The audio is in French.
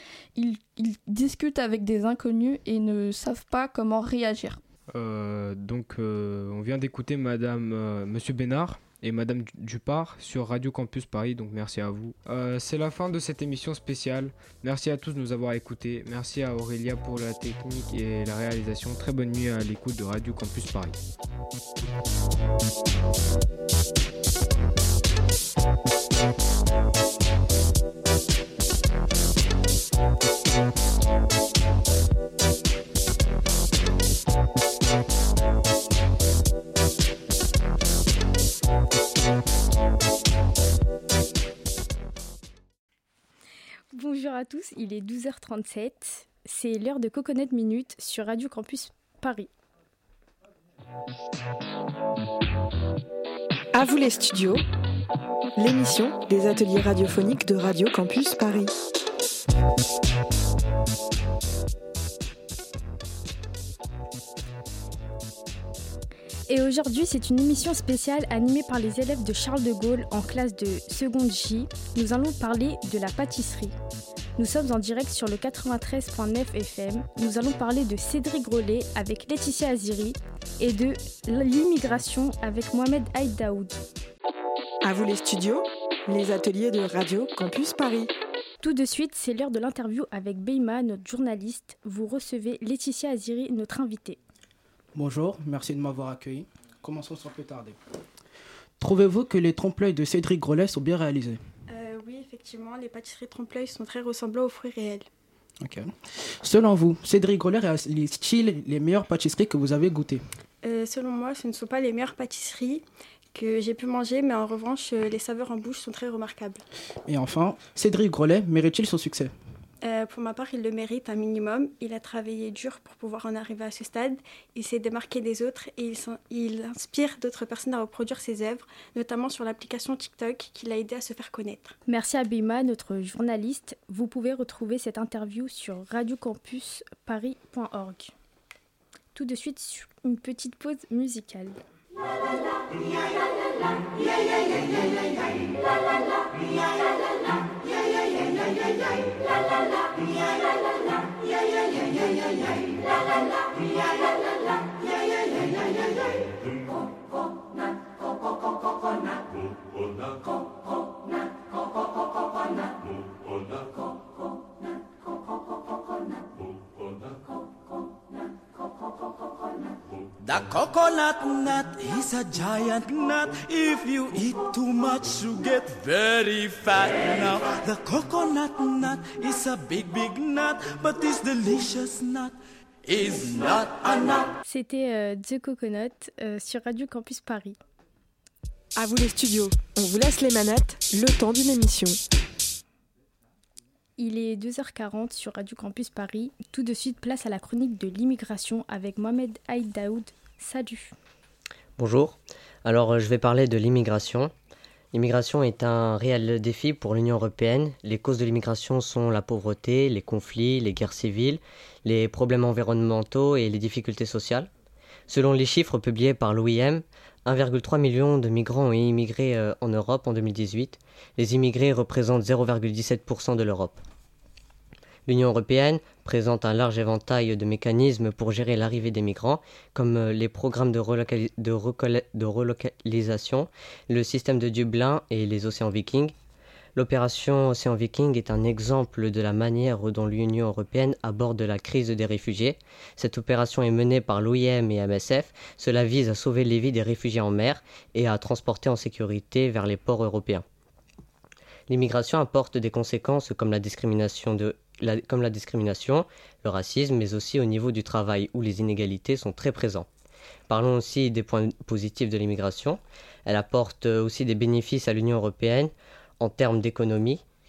Ils, ils discutent avec des inconnus et ne savent pas comment réagir. Euh, donc euh, on vient d'écouter Madame euh, Monsieur Bénard et Madame Du- Dupart sur Radio Campus Paris, donc merci à vous. Euh, c'est la fin de cette émission spéciale. Merci à tous de nous avoir écoutés. Merci à Aurélia pour la technique et la réalisation. Très bonne nuit à l'écoute de Radio Campus Paris. Bonjour à tous, il est 12h37. C'est l'heure de Coconut Minute sur Radio Campus Paris. À vous les studios, l'émission des ateliers radiophoniques de Radio Campus Paris. Et aujourd'hui, c'est une émission spéciale animée par les élèves de Charles de Gaulle en classe de seconde J. Nous allons parler de la pâtisserie. Nous sommes en direct sur le 93.9 FM. Nous allons parler de Cédric Grolet avec Laetitia Aziri et de l'immigration avec Mohamed Aïd Daoud. À vous les studios, les ateliers de Radio Campus Paris. Tout de suite, c'est l'heure de l'interview avec Beima, notre journaliste. Vous recevez Laetitia Aziri, notre invitée. Bonjour, merci de m'avoir accueilli. Commençons sans plus tarder. Trouvez-vous que les trompe-l'œil de Cédric Grolet sont bien réalisés? Effectivement, les pâtisseries trompe-l'œil sont très ressemblantes aux fruits réels. Ok. Selon vous, Cédric Grolet réalise-t-il les meilleures pâtisseries que vous avez goûtées? Euh, selon moi, ce ne sont pas les meilleures pâtisseries que j'ai pu manger, mais en revanche, euh, les saveurs en bouche sont très remarquables. Et enfin, Cédric Grolet mérite-t-il son succès? Euh, pour ma part, il le mérite un minimum. Il a travaillé dur pour pouvoir en arriver à ce stade. Il s'est démarqué des autres et il, inspire d'autres personnes à reproduire ses œuvres, notamment sur l'application TikTok qui l'a aidé à se faire connaître. Merci à Beima, notre journaliste. Vous pouvez retrouver cette interview sur radiocampusparis.org. Tout de suite, une petite pause musicale. The coconut nut is a giant nut. If you eat too much, you get very fat. Now, the coconut nut is a big, big nut, but this delicious nut is not a nut. C'était euh, The Coconut euh, sur Radio Campus Paris. À vous les studios, on vous laisse les manettes, le temps d'une émission. Il est 2h40 sur Radio Campus Paris. Tout de suite, place à la chronique de l'immigration avec Mohamed Aïd Daoud. Salut Bonjour. Alors, euh, je vais parler de l'immigration. L'immigration est un réel défi pour l'Union européenne. Les causes de l'immigration sont la pauvreté, les conflits, les guerres civiles, les problèmes environnementaux et les difficultés sociales. Selon les chiffres publiés par l'OIM, 1,3 million de migrants ont immigré euh, en Europe en 2018. Les immigrés représentent 0,17% de l'Europe. L'Union européenne présente un large éventail de mécanismes pour gérer l'arrivée des migrants, comme euh, les programmes de, relocalisation, le système de Dublin et les océans Vikings. L'opération Océan Viking est un exemple de la manière dont l'Union européenne aborde la crise des réfugiés. Cette opération est menée par l'OIM et MSF. Cela vise à sauver les vies des réfugiés en mer et à transporter en sécurité vers les ports européens. L'immigration apporte des conséquences comme la discrimination, de, comme la discrimination, le racisme, mais aussi au niveau du travail où les inégalités sont très présents. Parlons aussi des points positifs de l'immigration. Elle apporte euh, aussi des bénéfices à l'Union européenne en termes d'économie.